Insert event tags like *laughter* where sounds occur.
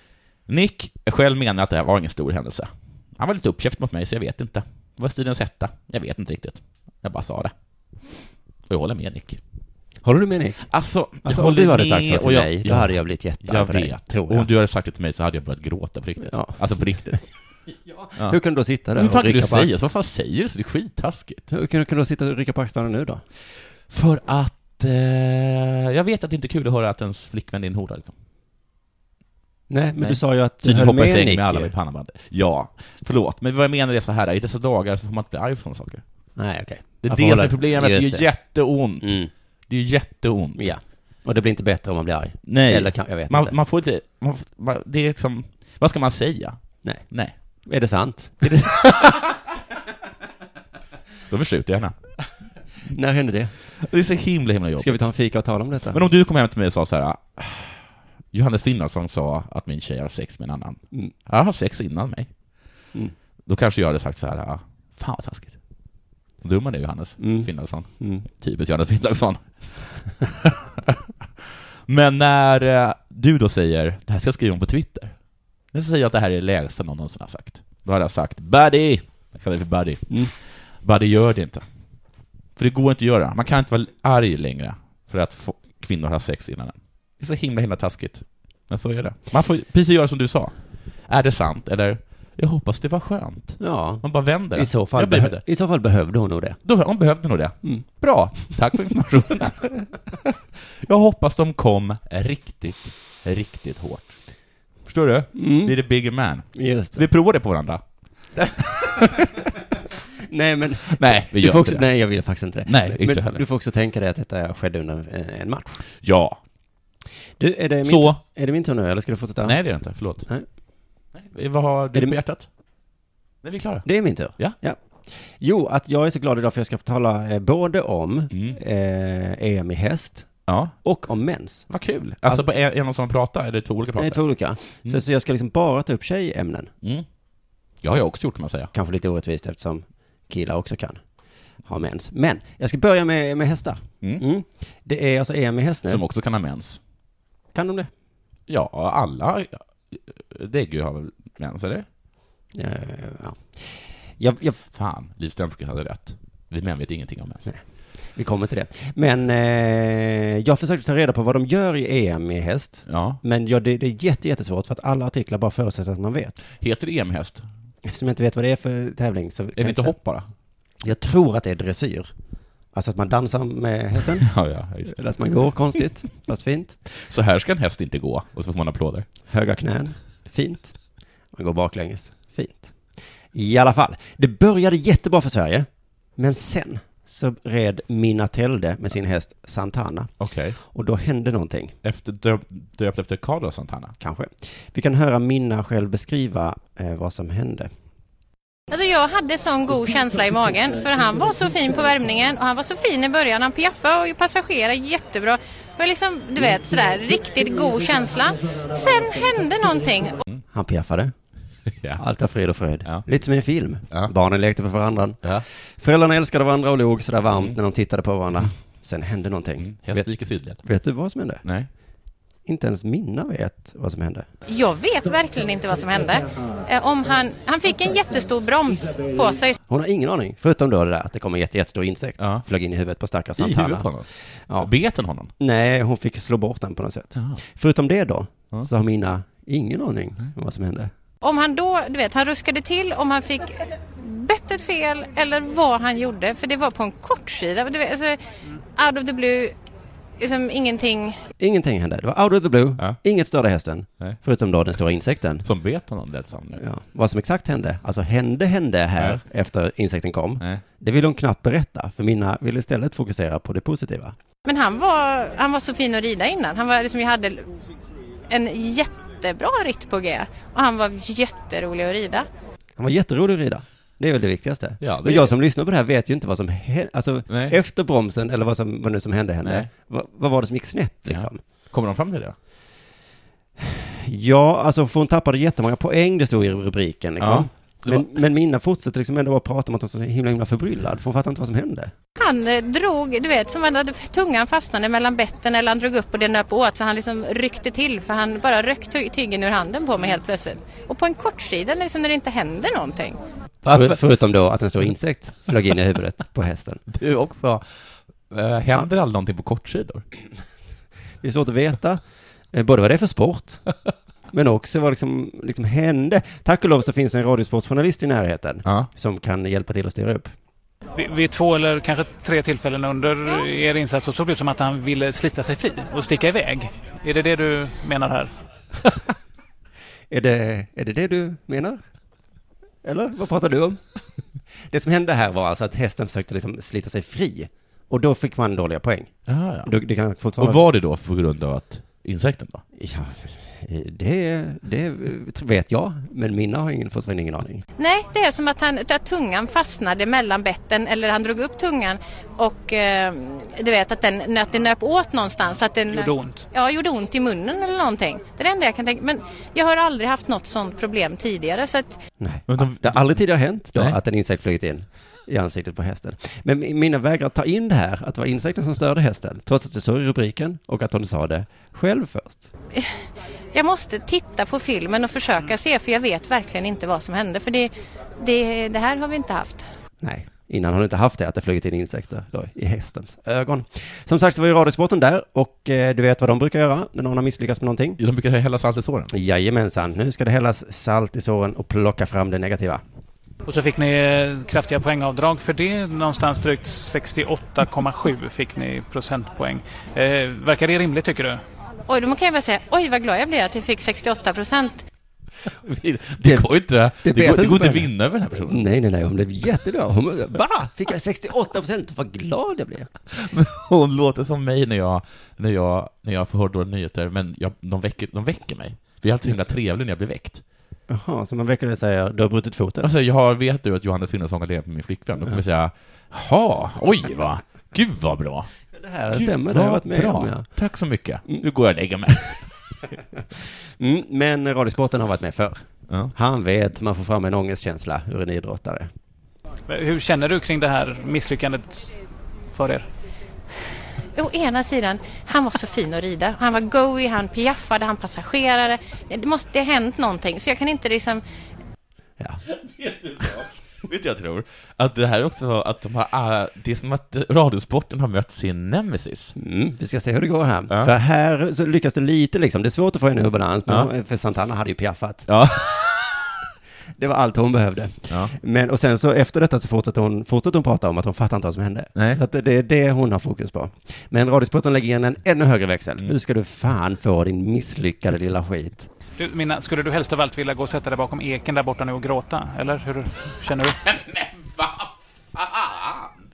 Nick själv menar att det här var ingen stor händelse. Han var lite uppkäft mot mig, så jag vet inte. Vad är stilens hetta? Jag vet inte riktigt. Jag bara sa det. Och jag håller med Nick. Håller du med Nick? Alltså, Alltså, jag om du håller hade med sagt så till och jag, mig, då jag- hade jag blivit jättearg jag på dig, vet. tror Och om jag. du hade sagt det till mig så hade jag börjat gråta på riktigt. Ja. Alltså på riktigt. Ja. Hur kan du då sitta där Hur fan och kan rycka du på säga axlarna? så? Vad fan säger du så? Det är skittaskigt. Hur kan du kan du då sitta och rycka på axlarna nu då? För att... Eh, jag vet att det inte är kul att höra att ens flickvän är en hora. Liksom. Nej, men Nej. du sa ju att du Tydligen höll hoppar i med säng Nick med alla ju. med pannband. Ja, förlåt. Men vad jag menar är så här, i dessa dagar så får man inte bli arg för sådana saker. Nej, okej. Det är Jag det får som hålla- är problemet, det är ju Just jätteont. Mm. Det är ju jätteont. Ja. Och det blir inte bättre om man blir arg. Nej, Eller kan, jag vet man, inte. man får inte... Man, får- man, det är liksom... Vad ska man säga? Nej. Nej. Är det sant? Då förskjuter jag henne. När hände det? Det är så himla himla jobbigt. Ska vi ta en fika och tala om detta? Men om du kom hem till mig och sa så här. "Ah, Johannes Finlandsson sa att min tjej har sex med en annan. Mm. Jag har sex innan mig. Mm. Då kanske jag hade sagt så här. "Ah, Fan vad taskigt. Vad dum man är Johannes Mm. Finlandsson. Mm. Typiskt Johannes Finlandsson. Men när eh, du då säger, det här ska jag skriva om på Twitter. Jag säger jag att det här är det lägsta någon någonsin har sagt. Då hade jag sagt, buddy! Jag kallar det för buddy. Mm. Buddy gör det inte. För det går inte att göra. Man kan inte vara arg längre för att få, kvinnor har sex innan en. Det är så himla, himla taskigt. Men så är det. Man får precis göra som du sa. Är det sant? Eller, jag hoppas det var skönt. Ja. Man bara vänder det. I så, fall jag behövde. behö- I så fall behövde hon nog det. Då, hon behövde nog det. Mm. Bra, tack för informationen. *laughs* jag hoppas de kom riktigt, riktigt hårt. Förstår du? Mm. Vi är the bigger man. Just Så vi provar det på varandra. Nej, men Nej, vi du gör får inte också, det. nej, jag vill faktiskt inte det. Nej, inte men heller. du får också tänka dig att detta skedde under en, en match. Ja. Du, är det min, Så. Är det min tur nu, eller ska du fortsätta? Nej, det är det inte. Förlåt. Nej. Nej, vad har du Är det- på hjärtat? Nej, vi är klara. Det är min tur. Ja. Jo, att jag är så glad idag för jag ska tala eh, både om Mm. eh, EM i häst Ja. och om mens. Vad kul. Alltså, på en, en som pratar, eller två olika Det är två pratar? olika. Så, så jag ska liksom bara ta upp tjejämnen. Mm. Jag har jag också gjort, kan man säga. Kanske lite orättvist eftersom killar också kan ha mens. Men jag ska börja med, med hästar. Mm. Mm. Det är alltså EM i häst nu. Som också kan ha mens. Kan de det? Ja, alla däggdjur har väl mens, eller? Eh, ja. jag, jag, Fan, Liv Strömquist hade rätt. Vi män vet ingenting om mens. vi kommer till det. Men eh, jag försökte ta reda på vad de gör i EM i häst. Ja. Men ja, det, det är jätte, jättesvårt för att alla artiklar bara förutsätter att man vet. Heter det EM-häst? Eftersom jag inte vet vad det är för tävling så... Är det inte hopp bara? Jag tror att det är dressyr. Alltså att man dansar med *laughs* hästen. Ja, ja, just Eller att man går konstigt, fast fint. Så här ska en häst inte gå, och så får man applåder. Höga knän, fint. Man går baklänges, fint. I alla fall, det började jättebra för Sverige. Men sen så red Mina Telde med sin häst Santana. Okej. Och då hände någonting, Efter, döpt, döpt efter Carlos Santana? kanske. Vi kan höra Minna själv beskriva eh, vad som hände. Alltså jag hade sån god känsla i magen för han var så fin på värmningen och han var så fin i början. Han piaffade och passagerade jättebra. Det var liksom, du vet, sådär riktigt god känsla. Sen hände någonting Han piaffade. *laughs* Ja. Allt var frid och fröjd. Ja. Lite som i en film. Ja. Barnen lekte på varandra. ja. Föräldrarna älskade varandra och log sådär varmt när de tittade på varandra. Sen hände någonting. Häst Vet, gick i sidled. vet du vad som hände? Nej. Inte ens Minna vet vad som hände. Jag vet verkligen inte vad som hände. Eh, Om han, han fick en jättestor broms på sig. Hon har ingen aning, förutom då det där att det kom en jätte, jättestor insekt. Ja. Flög in i huvudet på stackars I Santana. huvudet på honom? Ja. Bet den honom? Nej, hon fick slå bort den på något sätt. Förutom det då, så har Minna ingen aning om vad som hände. Om han då, du vet, han ruskade till, om han fick bettet fel eller vad han gjorde. För det var på en kortsida. Du vet, alltså, out of the blue, liksom ingenting. Ingenting hände. Det var out of the blue, Ja. inget störde hästen. Nej. Förutom då den stora insekten. Som bet honom, lät som nu. Ja. Vad som exakt hände, alltså hände hände här Ja. efter insekten kom. Nej. Det vill hon knappt berätta, för Minna vill istället fokusera på det positiva. Men han var, han var så fin att rida innan. Han var liksom, jag hade en jättebra ritt på G. Och han var jätterolig att rida. Han var jätterolig att rida. Det är väl det viktigaste. Ja, det Men är jag det. som lyssnar på det här vet ju inte vad som hände, alltså Nej. efter bromsen eller vad, som, vad nu som hände henne. Nej. Vad, vad var det som gick snett liksom? Kommer de fram till det? Ja, alltså för hon tappade jättemånga poäng, det stod i rubriken liksom. det Men, men Minna fortsätter liksom ändå bara prata om att hon var så himla, himla förbryllad, för hon fattar inte vad som hände. Han eh, drog, du vet, som han hade tungan fastnade mellan betten eller han drog upp och den nöp åt så han liksom ryckte till för han bara röck ty- tyggen ur handen på mig helt plötsligt. Och på en kortsida liksom när det inte händer någonting. *laughs* För, förutom då att en stor insekt flög in i huvudet på hästen. Du också. Eh, händer aldrig någonting på kortsidor? Det är svårt att veta, eh, både vad det är för sport, men också vad liksom, liksom hände. Tack och lov så finns en radiosportjournalist i närheten Ja. som kan hjälpa till att styra upp. Vid, vid två eller kanske tre tillfällen under er insats så såg det ut som att han ville slita sig fri och sticka iväg. Är det det du menar här? Är det, är det det du menar? Eller vad pratar du om? *laughs* Det som hände här var alltså att hästen försökte liksom slita sig fri. Och då fick man dåliga poäng. Ja, ja. Då- Det kan Och fortfarande... var det då på grund av att insekten då? Ja, det, det vet jag, men mina har ingen, fortfarande ingen aning. Nej, det är som att, han, att tungan fastnade mellan betten eller han drog upp tungan och eh, du vet att den, att den nöp åt någonstans. Att den, Gjorde ont. Ja, gjorde ont i munnen eller någonting. Det är det enda jag kan tänka Men jag har aldrig haft något sånt problem tidigare så att Nej. Men de- Det har aldrig tidigare hänt då, Nej. att en insekt flugit in i ansiktet på hästen. Men mi- mina vägrar ta in det här, att det var insekten som störde hästen, trots att det står i rubriken och att hon sa det själv först. jag måste titta på filmen och försöka se för jag vet verkligen inte vad som hände för det, det, det här har vi inte haft. Nej, innan har du inte haft det, att det flugit in insekter då, i hästens ögon. Som sagt så var ju Radiosporten där och eh, du vet vad de brukar göra när någon har misslyckats med någonting. De brukar hälla salt i såren. Jajamensan, nu ska det hällas salt i såren och plocka fram det negativa. Och så fick ni eh, kraftiga poängavdrag för det. Någonstans drygt 68,7 fick ni procentpoäng. Eh, verkar det rimligt tycker du? Oj, då kan jag bara säga oj vad glad jag blir att jag fick 68 procent. Det går inte, det vet inte går, det går inte vad det är. vinna över den här personen. Nej, nej, nej, hon blev jättebra. Hon blev, Va? Fick jag 68 procent? Vad glad jag blev. Hon låter som mig när jag, när jag, när jag får hårdare nyheter, men jag, de, väcker, de väcker mig. Vi är alltid så himla Mm. trevliga när jag blir väckt. Jaha, så man väcker dig och säger, du har brutit foten. Alltså, jag har- vet du att Johannes Finnsson har legat med min flickvän? Då kommer jag säga, jaha, oj va, gud vad bra. Det här Gud, stämmer, det har jag vad varit med bra. om. Ja. Tack så mycket. Nu går jag och lägger mig. Mm, men Radiosporten har varit med förr. Ja. Han vet, man får fram en ångestkänsla ur en idrottare. Hur känner du kring det här misslyckandet för er? Å ena sidan, han var så fin att rida. Han var goey, han piaffade, han passagerare. Det måste det ha hänt någonting. Så jag kan inte liksom... *laughs* Ja. Vet du så? Vet du, jag tror? Att det här är också att de har, äh, det är som att Radiosporten har mött sin nemesis. Mm, vi ska se hur det går här. Ja. För här så lyckas det lite liksom. Det är svårt att få henne ur balans, men Ja. hon- för Santana hade ju piaffat. Ja. *laughs* Det var allt hon behövde. Ja. Men och sen så efter detta så fortsätter hon, fortsätter hon prata om att hon fattar inte vad som hände. Nej. Så att det, det är det hon har fokus på. Men Radiosporten lägger igen en ännu högre växel. Mm. Nu ska du fan få din misslyckade lilla skit. Du, Minna, skulle du helst av allt vilja gå och sätta dig bakom eken där borta nu och gråta? Eller hur känner du?